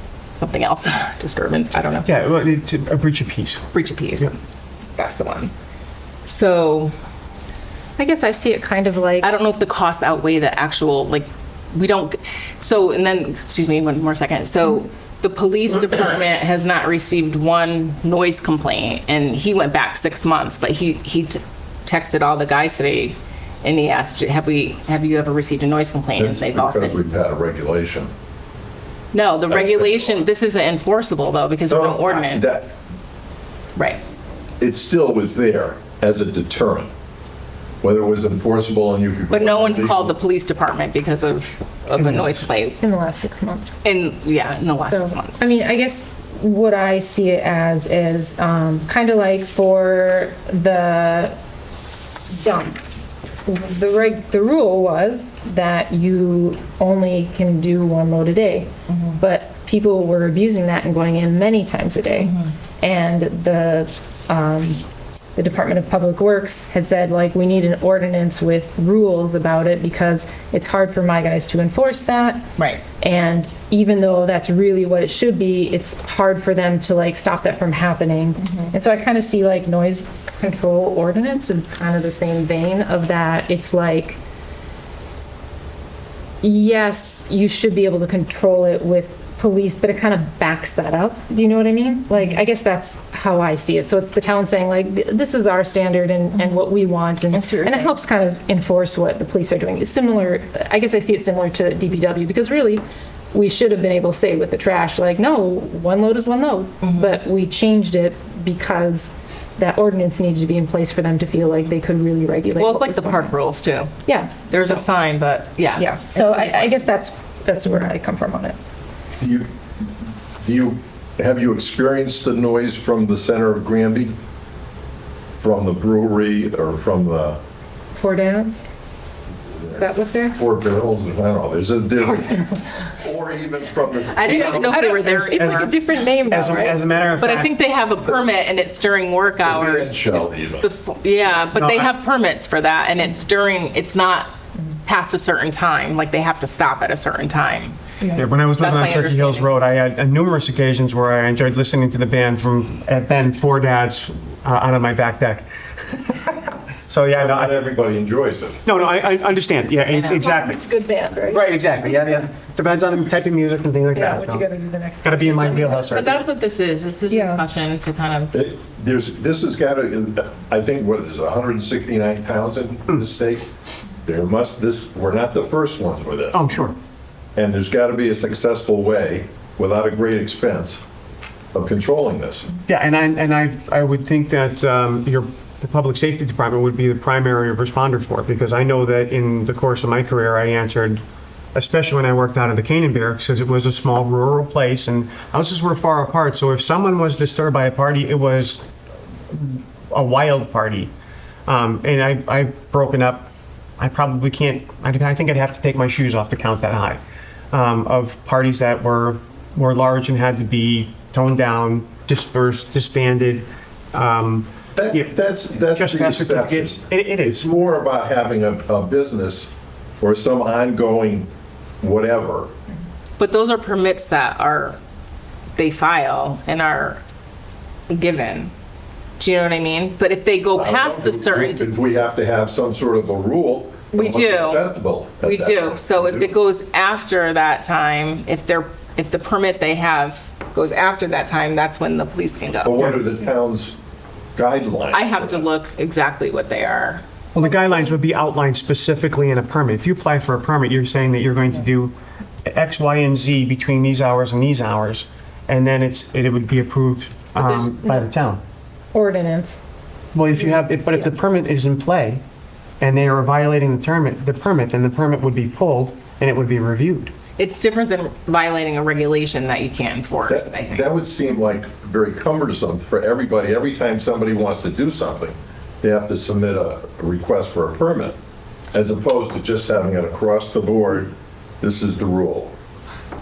something else, disturbance, I don't know. Yeah, well, it's a breach of peace. Breach of peace. Yeah. That's the one. So I guess I see it kind of like, I don't know if the costs outweigh the actual, like, we don't, so, and then, excuse me, one more second. So the police department has not received one noise complaint, and he went back six months, but he, he t- texted all the guys today, and he asked, have we, have you ever received a noise complaint? And It's they've all because said, we've had a regulation. no, the regulation, this isn't enforceable, though, because we're an ordinance. Oh, That- Right. It still was there as a deterrent, whether it was enforceable and you could. But no one's called the police department because of, of a noise complaint. in the last six months. And, yeah, in the last six So, months. I mean, I guess what I see it as is um, kind of like for the dump. The reg, the rule was that you only can do one load a day, Mm-hmm. but people were abusing that and going in many times a day. Mm-hmm. And the, um, the Department of Public Works had said, like, we need an ordinance with rules about it because it's hard for my guys to enforce that. Right. And even though that's really what it should be, it's hard for them to like stop that from happening. And so I kind of see like noise control ordinance is kind of the same vein of that. It's like, yes, you should be able to control it with police, but it kind of backs that up. Do you know what I mean? Like, I guess that's how I see it. So it's the town saying like, th- this is our standard and, and what we want. And, I see what you're and it saying. helps kind of enforce what the police are doing. It's similar, I guess I see it similar to DPW because really, we should have been able to say with the trash, like, no, one load is one load. Mm-hmm. But we changed it because that ordinance needed to be in place for them to feel like they could really regulate. Well, it's what like was the going on. park rules, too. Yeah. There's a sign, but yeah. Yeah, so I, I guess that's, that's where I come from on it. Do you, do you, have you experienced the noise from the center of Granby? From the brewery or from the Four downs? Is that what's there? Four Barrels? I don't know, there's a, there's- or even from the. I didn't even know if they were there. It's like a different name As though, a, as right? a matter of But fact. I think they have a permit and it's during work hours. Shell, you know. The f- Yeah, but No, they I- have permits for that and it's during, it's not past a certain time, like they have to stop at a certain time. Yeah, when I was living That's on my Turkey Hills understanding. Road, I had uh, numerous occasions where I enjoyed listening to the band from, and then Four Dads uh, out on my back deck. so yeah, no, Not I, everybody enjoys it. no, no, I, I understand. Yeah, e- know. exactly. It's good band, right? Right, exactly. Yeah, yeah. Depends on the type of music and things like Yeah, that. what you gotta do the next. Got to be in my wheelhouse. But Right? that's what this is. This is Yeah. discussion to kind of, It- There's, this has got to, I think, what is it, 169 towns in the state? There must, this, we're not the first ones with this. oh, sure. And there's got to be a successful way, without a great expense, of controlling this. Yeah, and I, and I, I would think that um, your, the public safety department would be the primary responder for it, because I know that in the course of my career, I answered, especially when I worked out of the Canaan Barracks, because it was a small rural place, and houses were far apart, so if someone was disturbed by a party, it was a wild party. Um, and I, I've broken up, I probably can't, I, I think I'd have to take my shoes off to count that high, um, of parties that were, were large and had to be toned down, dispersed, disbanded. Um, That- yeah, That's, that's the trespass exception. certificates. It, it It's is. more about having a, a business or some ongoing whatever. but those are permits that are, they file and are given. Do you know what I mean? But if they go I don't know, past the do- certain. do We have to have some sort of a rule. of We what's do. acceptable at We that do. point. So if We it do. goes after that time, if they're, if the permit they have goes after that time, that's when the police can But go. what are the town's guidelines? I have to look exactly what they are. Well, the guidelines would be outlined specifically in a permit. If you apply for a permit, you're saying that you're going to do X, Y, and Z between these hours and these hours, and then it's, it would be approved there's um, by the town. Ordinance. Well, if you have, if- but if the permit is in play and they are violating the permit, the permit, then the permit would be pulled and it would be reviewed. It's different than violating a regulation that you can't enforce, I That, think. that would seem like very cumbersome for everybody. Every time somebody wants to do something, they have to submit a a request for a permit, as opposed to just having it across the board, this is the rule.